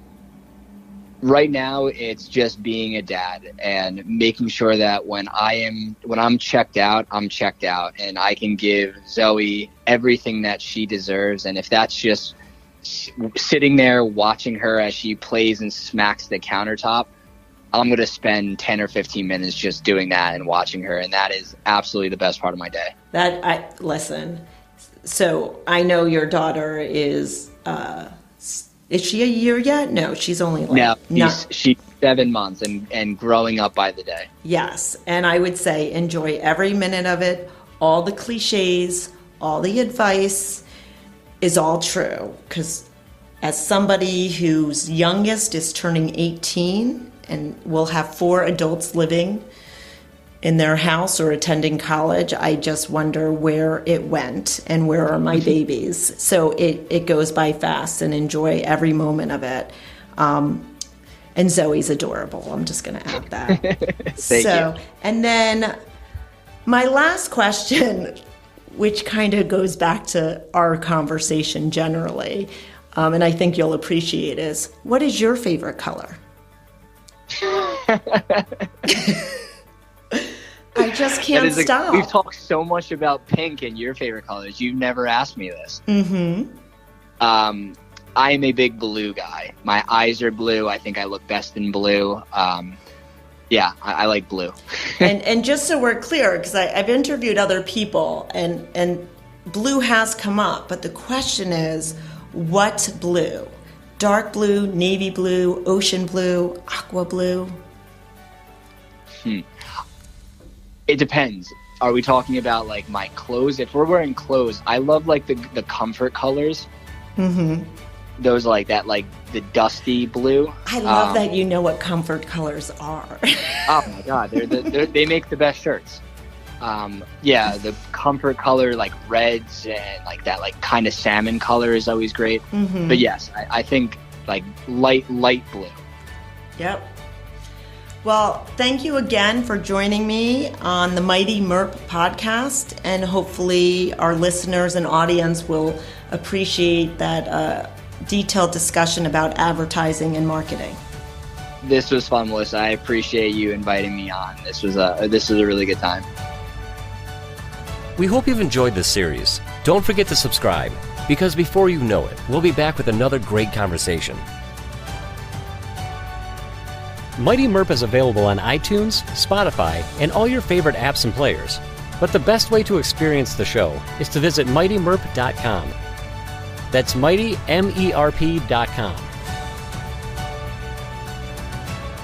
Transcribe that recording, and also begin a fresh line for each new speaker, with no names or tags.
right now it's just being a dad and making sure that when I am when I'm checked out, I'm checked out and I can give Zoe everything that she deserves and if that's just sitting there watching her as she plays and smacks the countertop, I'm going to spend 10 or 15 minutes just doing that and watching her and that is absolutely the best part of my day.
That I listen. So I know your daughter is, uh, is she a year yet? No, she's only like
Now,
not-
she's, she's 7 months and and growing up by the day.
Yes, and I would say enjoy every minute of it. All the cliches, all the advice is all true. Because as somebody whose youngest is turning 18 and we'll have four adults living in their house or attending college, I just wonder where it went and where are my babies. So it, it goes by fast and enjoy every moment of it. Um, and Zoe's adorable. I'm just going to add that.
Thank
so,
you.
and then my last question, which kind of goes back to our conversation generally, um, and I think you'll appreciate, is what is your favorite color? I just can't
a-
stop.
we've talked so much about pink and your favorite colors. You've never asked me this.
mm-hmm.
Um, I am a big blue guy. My eyes are blue. I think I look best in blue. Um, yeah, I, I like blue.
and and just so we're clear, because I've interviewed other people, and and blue has come up, but the question is, what blue? Dark blue, navy blue, ocean blue, aqua blue.
It depends. are we talking about like my clothes? If we're wearing clothes, I love like the the comfort colors.
Mm-hmm.
Those like that, like the dusty blue.
I love
Um,
that you know what comfort colors are.
Oh my god, they're, the, they're they make the best shirts. Um, yeah, the comfort color like reds and like that like kind of salmon color is always great.
Mhm.
But yes, I, I think like light light blue.
Yep. Well, thank you again for joining me on the Mighty Merp podcast, and hopefully, our listeners and audience will appreciate that uh, detailed discussion about advertising and marketing.
This was fun, Melissa. I appreciate you inviting me on. This was a this was a really good time.
We hope you've enjoyed this series. Don't forget to subscribe, because before you know it, we'll be back with another great conversation. Mighty Merp is available on iTunes, Spotify, and all your favorite apps and players. But the best way to experience the show is to visit mightymerp.com. That's mighty, M E R P.com.